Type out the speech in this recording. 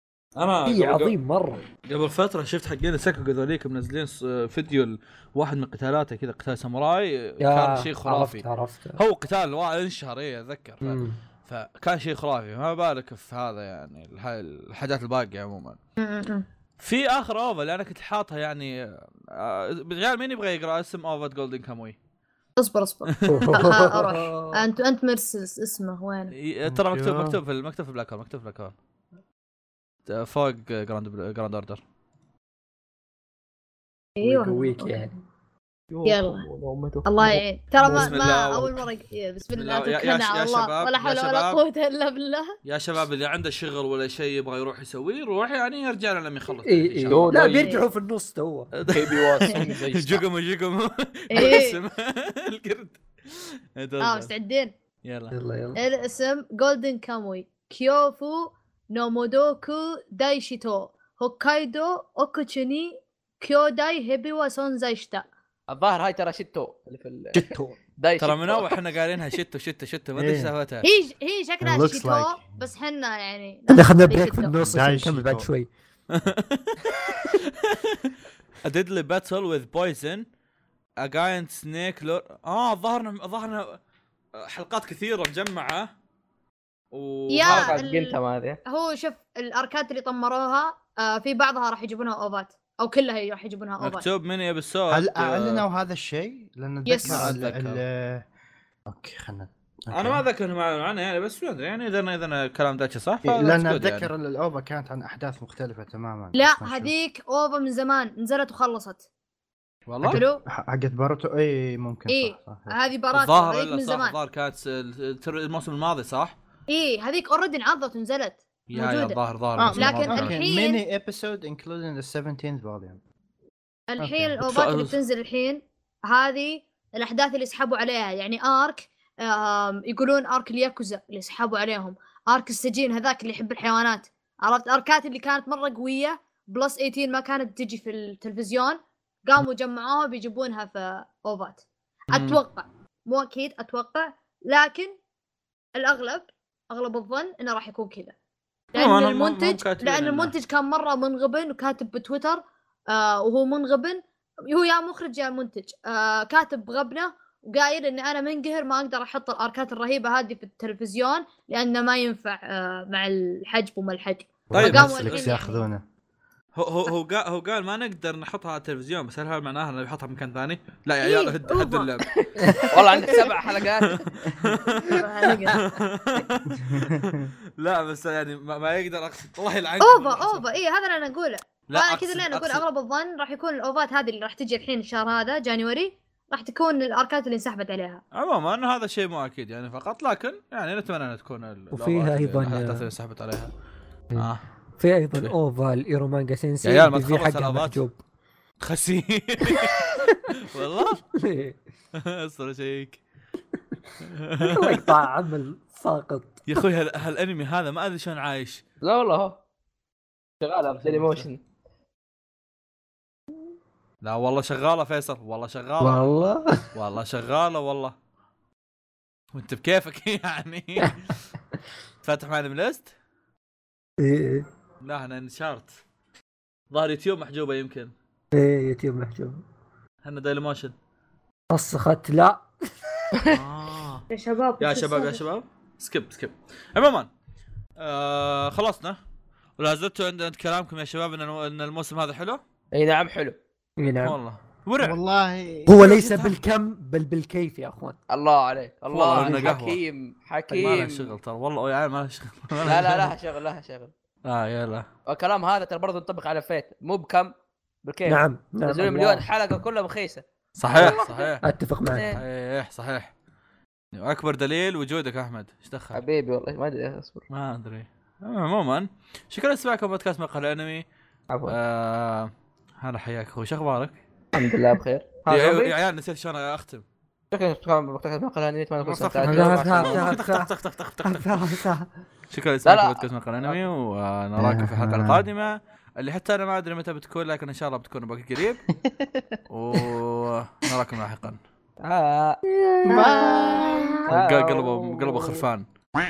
انا في عظيم مره قبل فتره شفت حقين ساكوكو ذوليك منزلين ص- فيديو ال- واحد من قتالاته كذا قتال ساموراي كان شيء عرفت خرافي طيب. عرفت هو قتال وا- انشهر اي اتذكر ف- مم. فكان شيء خرافي ما بالك في هذا يعني الح- الحاجات الباقيه عموما في اخر اوفا اللي انا كنت حاطها يعني آه، بالرجال مين يبغى يقرا اسم اوفا جولدن كاموي اصبر اصبر آه، أروح. انت انت مرسلس اسمه وين ي- ترى أوكي. مكتوب مكتوب في المكتب في بلاك هول مكتوب في بلاك هول آه، فوق جراند بل- جراند اوردر أيوه. ويك يعني يلا إيه الله يعين ترى ما, بسم الله ما و- اول مره ق- يا إيه، بسم الله الله. يا- يا توكلنا ش- على يا الله شباب، يا ولا حول ولا شباب. قوه الا بالله يا شغل. شباب اللي عنده شغل ولا شيء يبغى يروح يسويه يروح يعني يرجع لنا لما يخلص اي إن اي شاء الله. طيب. لا إيه. بيرجعوا في النص تو بيبي واتسون زي جوجمو جوجمو ايه اسم القرد Eh, اه مستعدين Eh, يلا يلا إيه. يلا الاسم جولدن كاموي كيوفو نومودوكو دايشيتو هوكايدو اوكوتشيني كيوداي هيبيوا سونزايشتا الظاهر هاي ترى شتو اللي في ال- جتو داي ترى من شتو. آه، اول احنا قايلينها شتو شتو شتو ما ادري ايش إيه. سالفتها هي هي It شكلها looks شيتو like- بس حنا يعني اخذنا بريك في دايشيتو. النص عشان دايشيتو. نكمل بعد شوي A deadly battle with poison A giant Ah, snake lord اه ظهرنا ظهرنا حلقات كثيرة آه، مجمعة و... آه، يا حركة ال- جنتم هذه هو شوف الاركات اللي طمروها آه في بعضها راح يجيبونها اوفات او كلها راح يجيبونها اوفات مكتوب مني بالسوق هل اعلنوا هذا الشيء؟ لان يس. اتذكر ال- أتذكر. ال- اوكي خلنا أوكي. انا ما اذكر انهم اعلنوا عنه يعني بس يعني اذا اذا الكلام ده صح إيه، فلا لان تسكت اتذكر يعني. الاوفا كانت عن احداث مختلفه تماما لا بس ما شفت. هذيك اوفا من زمان نزلت وخلصت والله حلو ح- حقت باروتو اي ممكن إيه. صح صح هذه بارات الظاهر هذيك الا من صح زمان الظاهر كانت س- التر- الموسم الماضي صح؟ اي هذيك اوريدي انعرضت ونزلت يا يا موجودة. الظاهر ظاهر آه، الموسم الماضي لكن كانت. اوكي الحين- ميني ابيسود انكلودينج ذا 17 فوليوم الحين أوكي. الاوفات اللي أتف- بتنزل الحين هذه الاحداث اللي يسحبوا عليها يعني ارك آم، يقولون ارك الياكوزا اللي يسحبوا عليهم ارك السجين هذاك اللي يحب الحيوانات عرفت اركات اللي كانت مره قويه بلس 18 ما كانت تجي في التلفزيون قاموا جمعوها بيجيبونها في اوفات اتوقع مو اكيد اتوقع لكن الاغلب اغلب الظن انه راح يكون كذا هم- هم- لان هم المنتج كاتبين لان إنه- المنتج كان مره منغبن وكاتب بتويتر آه وهو منغبن هو يا مخرج يا منتج آه كاتب بغبنه وقايل اني انا منقهر ما اقدر احط الاركات الرهيبه هذه في التلفزيون لانه ما ينفع آه مع الحجب وما الحجب طيب، نتفلكس والحين ياخذونه هو هو هو قال هو قال ما نقدر نحطها على التلفزيون بس هل هذا معناها انه بيحطها في مكان ثاني؟ لا يا إيه، عيال هد هد أوفر. اللعب والله عندك سبع حلقات لا بس يعني ما, ما يقدر اقصد الله يلعنك اوفا اوفا اي إيه، هذا اللي انا اقوله لا فانا أقصد- كذا اللي انا اقول أقصد- اغلب الظن راح يكون الاوفات هذه اللي راح تجي الحين الشهر هذا جانيوري راح تكون الاركات اللي انسحبت عليها عموما هذا شيء مو اكيد يعني فقط لكن يعني نتمنى انها تكون ال- وفيها الأوضاع أيضاً- الاحداث اللي سحبت عليها إيه. اه في ايضا اوفال ايرو مانجا سينسي يا عيال ما بي في تخلص حقها الأوفات. محجوب تخسي والله اصبر اشيك الله يقطع عمل ساقط يا اخوي هال- هالانمي هذا ما ادري شلون عايش لا والله هو شغاله بديلي موشن لا والله شغاله فيصل والله شغاله والله والله شغاله والله وانت بكيفك يعني فاتح معنا من ليست ايه لا احنا انشارت ظهر يوتيوب محجوبه يمكن ايه يوتيوب محجوب احنا دايلي موشن فسخت لا آه. يا شباب يا شباب يا شباب سكيب سكيب عموما آه خلصنا ولا زلتوا عند عند كلامكم يا شباب ان ان الموسم هذا حلو؟ اي نعم حلو إيه نعم والله ورع والله هو ليس بالكم بل بالكيف يا اخوان الله عليك والله الله عندنا عليك قهوة. طيب، حكيم ما لها حكيم شغل ترى والله يا عيال ما لها شغل لا لا لها شغل لها شغل اه يلا والكلام هذا ترى برضه ينطبق على فيت مو بكم بالكيف نعم نعم نزلوا الله. إيه. مليون حلقه كلها بخيسه صحيح صحيح اتفق معك إيه. صحيح صحيح اكبر دليل وجودك احمد ايش دخل؟ حبيبي والله ما ادري اصبر ما ادري عموما شكرا لسماعكم بودكاست مقهى الانمي عفوا آه هلا حياك اخوي شو اخبارك؟ الحمد لله بخير يا- يا عيال نسيت شلون اختم شكرا لكم بودكاست مقهى الانمي اتمنى يكون مرة استمتعتوا. أخرى. مع السلامة. شكرا لا لسماعكم لا. بودكاست مقهى الانمي ونراكم في الحلقه القادمه اللي حتى انا ما ادري متى بتكون لكن ان شاء الله بتكون باقي قريب ونراكم لاحقا آه. قل- قلبه قلبه خرفان